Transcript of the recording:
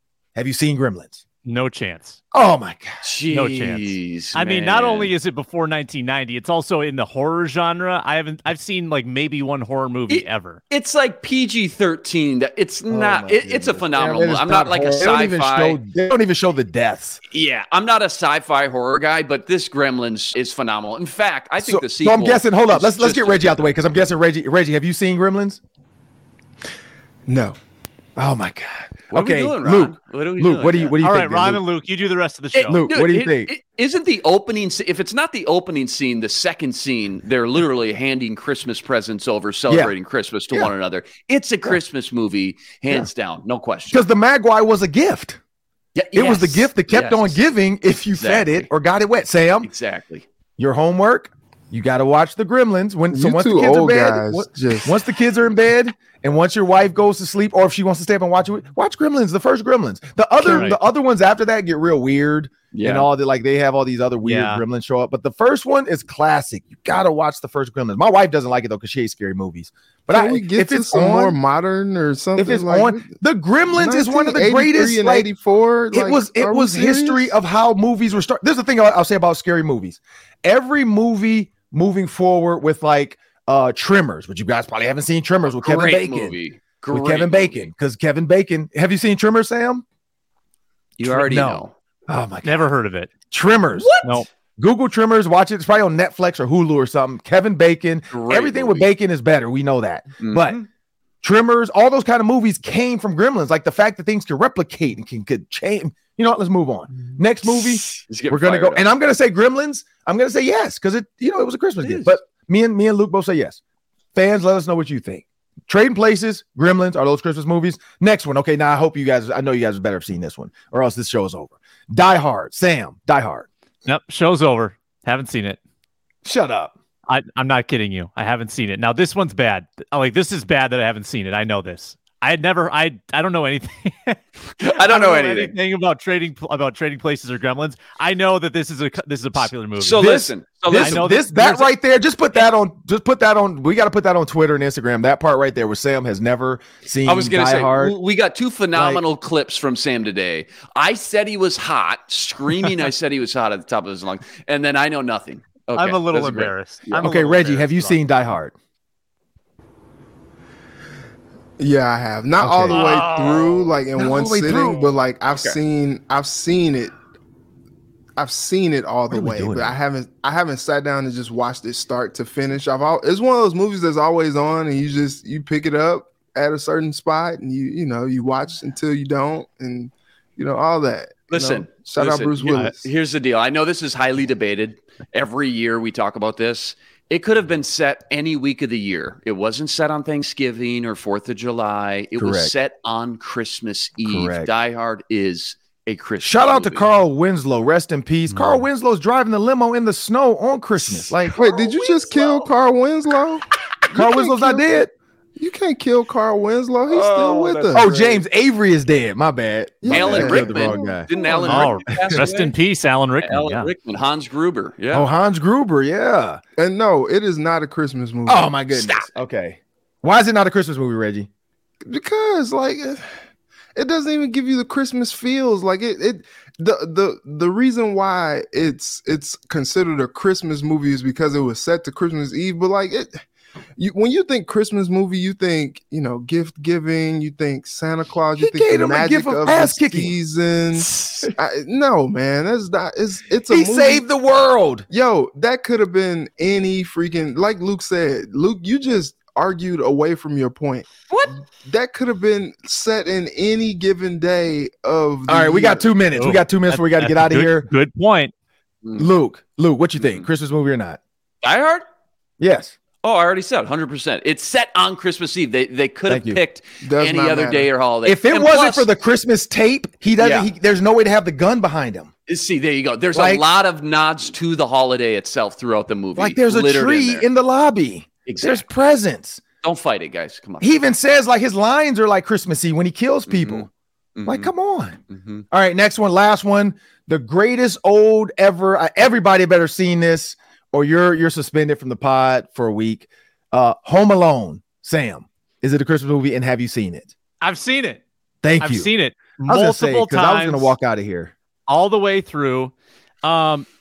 have you seen Gremlins? No chance. Oh my god. No chance. Jeez, I mean, not only is it before 1990, it's also in the horror genre. I haven't. I've seen like maybe one horror movie It- ever. it's like PG thirteen. That it's oh not. my It, it's a phenomenal. Yeah, it I'm not like a horror. They don't even sci-fi. show- They don't even show the deaths. Yeah, I'm not a sci-fi horror guy, but this Gremlins is phenomenal. In fact, I think so, the so. I'm guessing. Hold up. Let's let's get Reggie out the way because I'm guessing Reggie. Reggie, have you seen Gremlins? No. Oh my god. What okay, are we doing, Ron? Luke. What are we Luke, doing? what do you what do you All right, think? Ron Luke? and Luke, you do the rest of the show. It- Luke, dude, what do you it- think? it- Isn't the opening? se- If it's not the opening scene, the second scene, they're literally handing Christmas presents over, celebrating Christmas to Yeah. one another. It's a Christmas movie, hands down, no question. Because the Mogwai was a gift. Yeah, It was the gift that kept yes, on giving if you fed it or got it wet. Sam, Exactly. your homework. You got to watch the Gremlins when so You once the kids are in bed. guys on- just- Once the kids are in bed, and once your wife goes to sleep, or if she wants to stay up and watch it, watch Gremlins. The first Gremlins. The other Right. the other ones after that get real weird. Yeah. and all the like they have all these other weird Yeah. gremlins show up. But the first one is classic. You gotta watch the first gremlins. My wife doesn't like it though because she hates scary movies. But Can I we get if to it's some more modern or something? if it's like, on, the Gremlins is one of the 1983 greatest. and Like, 84. it was it was history of how movies were started. There's the thing I'll, I'll say about scary movies. Every movie moving forward with like uh Tremors, which you guys probably haven't seen Tremors with Kevin Bacon. movie. With Kevin movie. Bacon, because Kevin Bacon. Have you seen Tremors, Sam? You already No. know. Oh my god, Never heard of it. Tremors. What? No. Google Tremors, watch it. It's probably on Netflix or Hulu or something. Kevin Bacon. Great Everything with bacon is better. We know that. But Mhm. Tremors, all those kind of movies came from Gremlins. Like the fact that things can replicate and can could change. You know what? Let's move on. Next movie, we're gonna go, up. and I'm gonna say Gremlins. I'm gonna say yes because it, you know, it was a Christmas gift. But me and me and Luke both say yes. Fans, let us know what you think. Trading Places, Gremlins are those Christmas movies. Next one, okay. Now I hope you guys. I know you guys better have seen this one, or else this show is over. Die Hard, Sam. Die Hard. Nope. Show's over. Haven't seen it. Shut up. I, I'm not kidding you. I haven't seen it. Now this one's bad. Like this is bad that I haven't seen it. I know this. I had never. I I don't know anything. I don't know anything. about trading about trading places or gremlins. I know that this is a this is a popular movie. So This- listen. So This, listen. know this, that that there's a- right there, just put that on. Just put that on. We got to put that on Twitter and Instagram. That part right there, where Sam has never seen. I was going to say, Hard. we got two phenomenal clips from Sam today. I said he was hot, screaming. I said he was hot at the top of his lungs, and then I know nothing. Okay, I'm a little that's great. embarrassed. I'm Okay, little Reggie, have you embarrassed, seen Die Hard? Yeah, I have. Not all the way Oh. through, like in Not one sitting, through. but like I've Okay. seen, I've seen it. I've seen it all the What are we way, but here? I haven't. I haven't sat down and just watched it start to finish. I've all. It's one of those movies that's always on, and you just you pick it up at a certain spot, and you you know you watch until you don't, and you know all that. you know? Listen, shout listen, out Bruce you know, Willis. here's the deal. I know this is highly debated. Every year we talk about this. It could have been set any week of the year. It wasn't set on Thanksgiving or Fourth of July. It Correct. was set on Christmas Eve. Correct. Die Hard is a Christmas. Shout out to. Carl Winslow. Rest in peace. Mm. Carl Winslow's driving the limo in the snow on Christmas. Like, Wait, did you just kill Carl Winslow? Carl Winslow's can't not kill- dead? You can't kill Carl Winslow. He's Oh, still with that's us. Oh, James Avery is dead. My bad. My Alan bad. I the Rickman. wrong guy. Didn't Alan Oh, Rickman pass rest away? in peace, Alan Rickman. Alan yeah. Rickman, Hans Gruber. Yeah. Oh, Hans Gruber. Yeah. And no, it is not a Christmas movie. Oh my goodness. Stop. Okay. Why is it not a Christmas movie, Reggie? because like it doesn't even give you the Christmas feels. Like it, it the the the reason why it's it's considered a Christmas movie is because it was set to Christmas Eve. But like it, you when you think Christmas movie, you think you know gift giving, you think Santa Claus, you He think gave the him a magic gift of of, the ass kicking. season. I, no, man, that's not. It's it's a He movie. saved the world. Yo, that could have been any freaking like Luke said. Luke, you just argued away from your point. What? That could have been set in any given day of. The All right, we got two minutes. we Oh, got two minutes before we got to get out a of good- here. Good point. Luke, Luke, what you think? Mm. Christmas movie or not? Die Hard? Yes. Oh, I already said 100%. It's set on Christmas Eve. They they could have you. picked Does any other matter. day or holiday. If it And wasn't plus- for the Christmas tape, he doesn't. Yeah. He, there's no way to have the gun behind him. See, there you go. There's Like- a lot of nods to the holiday itself throughout the movie. Like there's a littered tree there. in, the lobby. Exactly. There's presents. Don't fight it, guys. Come on. He even says like his lines are like Christmassy when he kills people. Like, Mhm, come on. mhm. All right, next one, last one. The greatest old ever. Uh, everybody better seen this, or you're you're suspended from the pod for a week. Uh, Home Alone. Sam, is it a Christmas movie? And have you seen it? I've seen it. Thank you. I've you. seen it I was gonna multiple say, 'cause times. I was gonna walk out of here. all the way through. Um,